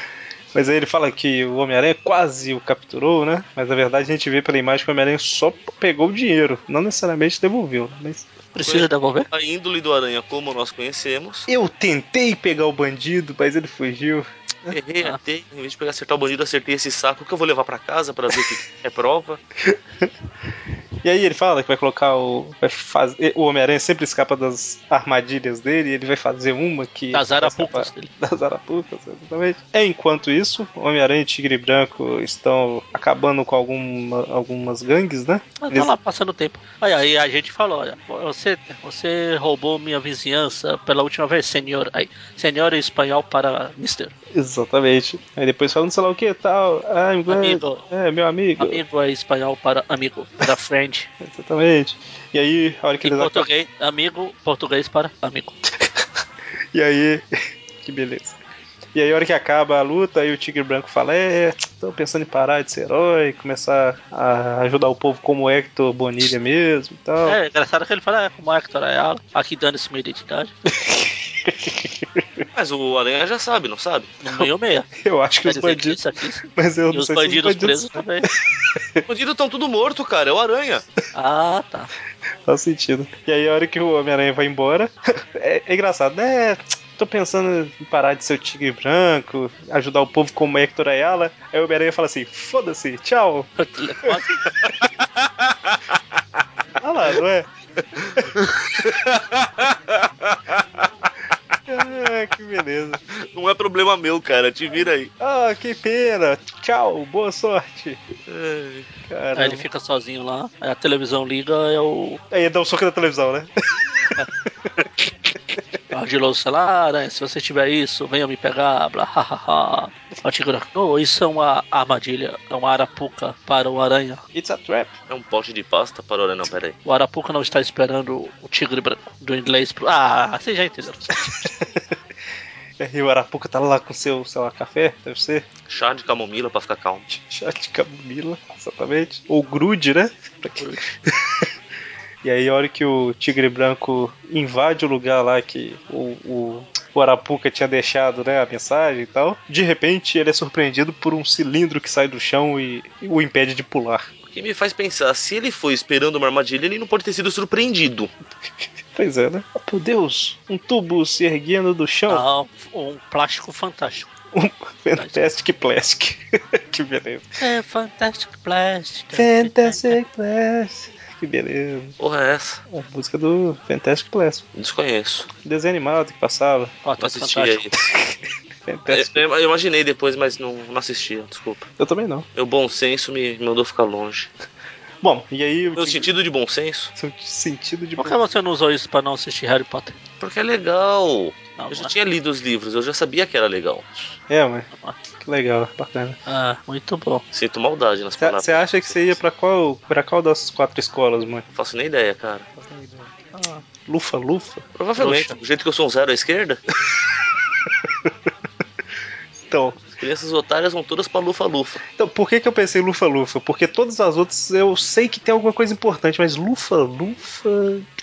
Mas aí ele fala que o Homem-Aranha quase o capturou, né? Mas na verdade a gente vê pela imagem que o Homem-Aranha só pegou o dinheiro, não necessariamente devolveu. Mas Precisa devolver? A índole do aranha, como nós conhecemos, eu tentei pegar o bandido, mas ele fugiu. errei, Ah. até, em vez de pegar acertar o bandido, acertei esse saco que eu vou levar pra casa pra ver o que é prova. E aí ele fala que vai colocar o. Vai fazer, o Homem-Aranha sempre escapa das armadilhas dele e ele vai fazer uma que. Das arapucas dele. das arapucas, exatamente. Enquanto isso, Homem-Aranha e Tigre Branco estão acabando com alguma- algumas gangues, né? Mas tá Eles- lá passando o tempo. Aí, aí a gente falou: olha, você, você roubou minha vizinhança pela última vez, senhor. Aí, senhor em espanhol para mister. Exatamente. Aí depois falando, sei lá o que tal. Ah, inglês. Amigo. É, meu amigo. Amigo é espanhol para amigo, para friend. Exatamente. E aí, a hora que Em eles acabam. português, amigo, português para amigo. E aí. que beleza. E aí, a hora que acaba a luta, aí o Tigre Branco fala: É, tô pensando em parar de ser herói, começar a ajudar o povo como Hector Bonilha mesmo e tal. É, engraçado que ele fala, é, como é que é ela? Aqui dando-se minha identidade. Mas o aranha já sabe, não sabe? No meio meia. Eu acho que Quer os dizer, é que bandidos. isso aqui. isso- Mas eu E não os sei se bandidos presos também. Os bandidos estão tudo morto, cara, é o aranha. Ah, tá. Faz sentido. E aí, a hora que o Homem-Aranha vai embora, é, é engraçado, né? Tô pensando em parar de ser o tigre branco, ajudar o povo como Hector Ayala. Aí o Homem-Aranha fala assim: foda-se, tchau. Ele é quase- Ah lá, não é? ah, que beleza. Não é problema meu, cara, te vira aí. Ah, que pena. Tchau, boa sorte. Ai. Caramba. Aí É, ele fica sozinho lá, aí a televisão liga, é o. Aí dá um soco na televisão, né? Argiloso lá, aranha, se você tiver isso, venha me pegar, blá, ha, ha, ha. A tigra, oh, isso é uma armadilha, é uma arapuca para o aranha. It's a trap. É um pote de pasta para olhar. Não, pera aí. O arapuca não está esperando o tigre branco do inglês pro... Ah, vocês já entenderam. É, E o Arapuca tá lá com seu, sei lá, café, deve ser. Chá de camomila pra ficar calmo. Chá de camomila, exatamente. Ou grude, né? Pra que- E aí, a hora que o tigre branco invade o lugar lá que o, o, o Arapuca tinha deixado, né, a mensagem e tal, de repente ele é surpreendido por um cilindro que sai do chão e, e o impede de pular. O que me faz pensar, se ele foi esperando uma armadilha, ele não pode ter sido surpreendido. Pois é, né? Oh, meu Deus, um tubo se erguendo do chão. Ah, um plástico fantástico. Um Fantastic Plastic. que beleza. É fantástico plástico. Fantastic Plastic. Que beleza. Porra, é essa? A música do Fantastic Plastic. Desconheço. Desenho animado que passava. Ó, Não tá assisti fantástico. aí. Fantastic. Eu, eu imaginei depois, mas não, não assistia, desculpa. Eu também não. Meu bom senso me me mandou ficar longe. Bom, e aí o Meu sentido de bom senso? seu sentido de. Por que você não usou isso pra não assistir Harry Potter? Porque é legal. Não, Eu já não é. tinha lido os livros, eu já sabia que era legal. É, mas que legal, bacana. Ah, muito bom. Sinto maldade nas palavras. Você acha que você ia pra qual, pra qual dessas quatro escolas, mãe? Não faço nem ideia, cara. Ah, Lufa, lufa? Provavelmente, Trouxa. do jeito que eu sou um zero à esquerda, Então, as crianças otárias vão todas pra lufa-lufa. então, por que, que eu pensei lufa, lufa? Porque todas as outras eu sei que tem alguma coisa importante, mas lufa, lufa.